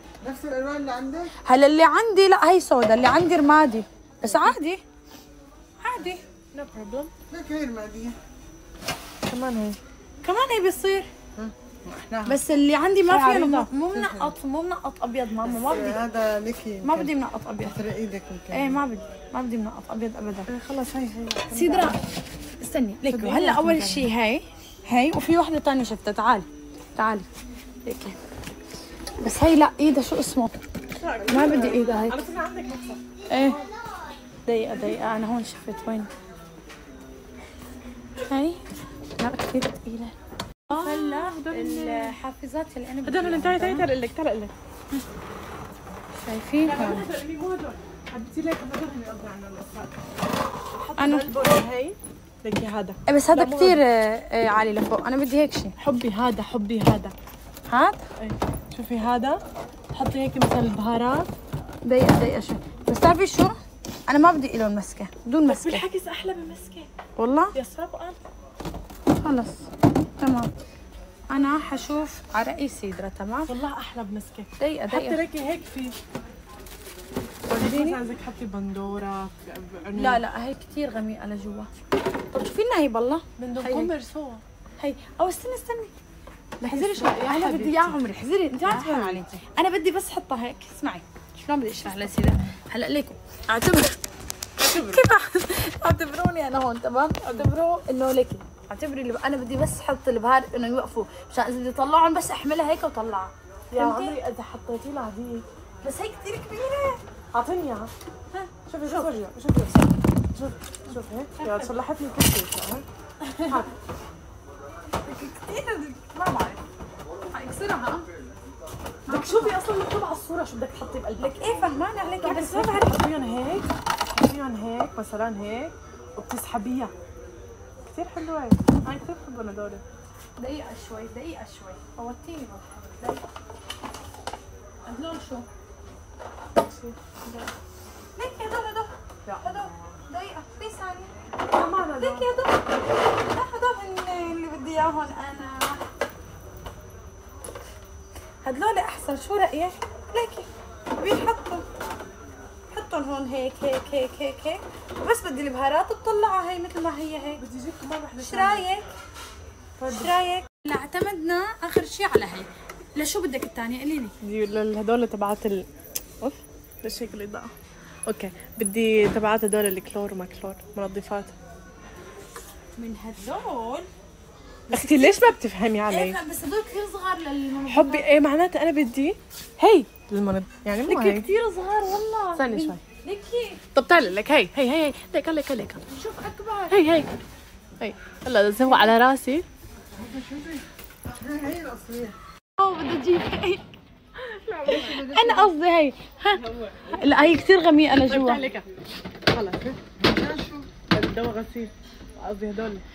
نفس الألوان اللي عندك؟ هلا اللي عندي لا هي سودا اللي عندي رمادي. بس عادي. عادي. نو بروبلم ليك هي المعديه كمان هي كمان هي بيصير. بس اللي عندي ما هاي فيه عريضة. مو منقط مو منقط أبيض ماما ما بدي. هذا لك ما بدي منقط أبيض. ترى إيدك يمكن إيه ما بدي. ما بدي منقط أبيض ابدا. خلص هي هي سيدرا استني ليك هلا أول شيء هي هي وفي وحدة تانية شفتها. تعالي تعالي ليك بس هي لا إيدها شو اسمه؟ ما بدي إيدها هيك. أنا عندك إيه. دقيقة دقيقة أنا هون شفت وين؟ هي لا كثير ثقيلة هلا الحافظات اللي أنا بدي هدول هدول تعالي تعالي. تعالي لك تعالي لك. شايفين؟ هون اللي مو هدول. حبيتي لك هدول هن قصدي القصات أنا هي. لك هذا. إيه بس هذا كثير آه، عالي لفوق. أنا بدي هيك شيء حبي هذا حبي هذا. هات اي شوفي هذا. حطي هيك مثلا البهارات. دقيقة دقيقة شوي. بس تعرفي شو؟ أنا ما بدي إله مسكة بدون بس مسكة. بالحكي أحلى بمسكة والله؟ يا صعب خلص. تمام. أنا حشوف على رأي سيدرا تمام؟ والله أحلى بمسكة دقيقة حتى دقيقة لك هيك في بدك تحطي بندورة عنب. لا لا هي كثير غميقة لجوا. طب شوفي لنا هي بالله؟ بدهم قمر سوا. هي. أو استني استني احذري شوي. يا أنا بدي. إياه عمري. احذري. أنت ما تفهم علي أنا بدي بس أحطها هيك. اسمعي. شلون بدي أشرح لسيدرا هلا ليكم اعتبر. كيف أعتبروني أنا هون تمام؟ اعتبروا إنه ليكي. اعتبري اللي أنا بدي بس أحط البهار انه يوقفوا مشان اذا بدي اطلعهم بس احملها هيك واطلعها يا؟ عمري إذا حطيتي لها هذيك بس هي كثير كبيرة. أعطيني إياها. شوفي شوفي شوفي شوفي. شوفي. يا صلحت لي كل شيء. كثير ما بعرف. حيكسرها بدك شوفي أصلا مكتوب على الصورة شو بدك تحطي بقلبك. لك إيه فهمانة. عليك بس بس ما بعرف. تحطيهم هيك تحطيهم هيك مثلا هيك وبتسحبيها. كثير حلوة. هاي كثير بحبهم هدول دقيقة شوي دقيقة شوي. فوتيني دقيقة. هدول شو؟ ليك هدول هدول هدول دقيقة. في ثانية. ما معنا ليك هدول. يا هدول لا هدول هن اللي بدي اياهم أنا. هدول أحسن. شو رأيك؟ ليكي. بينحطوا حطهم هون هيك هيك هيك هيك هيك. وبس بدي البهارات تطلعها هي مثل ما هي هيك. بدي أجيب كمان وحدة إيش رأيك؟ إيش رأيك؟ لا اعتمدنا آخر شيء على هي. لشو بدك الثانية؟ قولي لي. بدي هدول تبعات ال أوف ليش هيك الإضاءة. أوكي. بدي تبعات هدول الكلور وما كلور منظفات. من هدول أختي ليش ما بتفهمي إيه علي؟ لا، بس هدول كثير صغار للمنظمات. حبي إيه معناتها أنا بدي. هي. للمنظ يعني مو لك هي كثير صغار والله. استني شوي. ليكي. طب تعالي لك هي هي هي هي. ليك ليك ليك. شوف أكبر. هي هي. هي. هلا زهو على راسي. هي الاصليه أو بدي أجيب. أنا قصدي هي. ها. لا هي كثير غميقة طيب لجوا. تعالي لك. خلص. الدواء غسيل قصدي هدول